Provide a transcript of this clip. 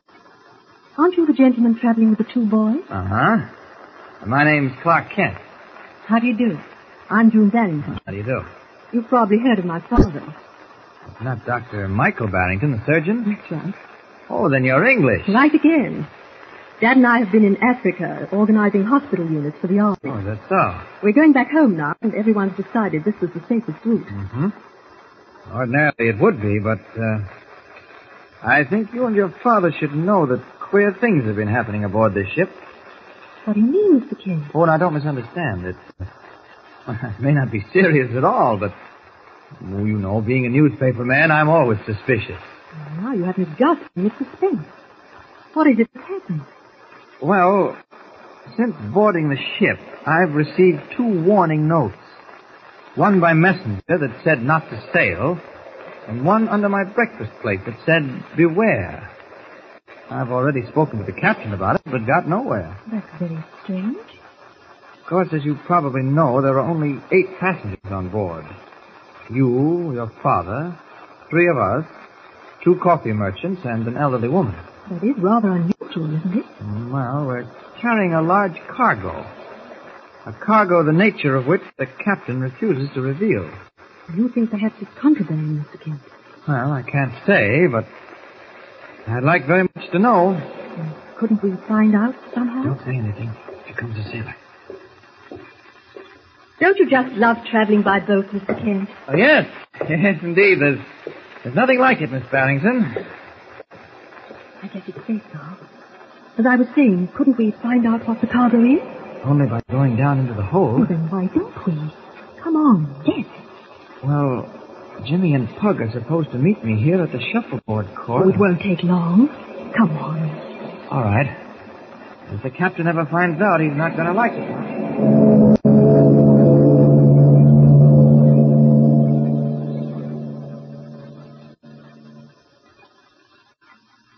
Aren't you the gentleman traveling with the two boys? Uh huh. My name's Clark Kent. How do you do? I'm June Barrington. How do you do? You've probably heard of my father. Not Dr. Michael Barrington, the surgeon? That's right. Oh, then you're English. Right again. Dad and I have been in Africa organizing hospital units for the army. Oh, is that so? We're going back home now, and everyone's decided this was the safest route. Mm-hmm. Ordinarily it would be, but uh, I think you and your father should know that queer things have been happening aboard this ship. What do you mean, Mr. King? Oh, now don't misunderstand. It, uh, it may not be serious at all, but well, you know, being a newspaper man, I'm always suspicious. Now you have me gasping with suspense. What is it that's happened? Well, since boarding the ship, I've received two warning notes. One by messenger that said not to sail, and one under my breakfast plate that said beware. I've already spoken to the captain about it, but got nowhere. That's very strange. Of course, as you probably know, there are only eight passengers on board. You, your father, three of us, two coffee merchants, and an elderly woman. That is rather unusual, isn't it? Well, we're carrying a large cargo. A cargo the nature of which the captain refuses to reveal. You think perhaps it's contraband, Mr. Kent. Well, I can't say, but I'd like very much to know. Couldn't we find out somehow? Don't say anything. Here comes a sailor. Don't you just love traveling by boat, Mr. Kent? Oh, yes. Yes, indeed. There's, there's nothing like it, Miss Barrington. I guess it says so. As I was saying, couldn't we find out what the cargo is? Only by going down into the hole. Well, then why don't we? Come on, yes. Well, Jimmy and Pug are supposed to meet me here at the shuffleboard court. Oh, it won't take long. Come on. All right. If the captain ever finds out, he's not going to like it.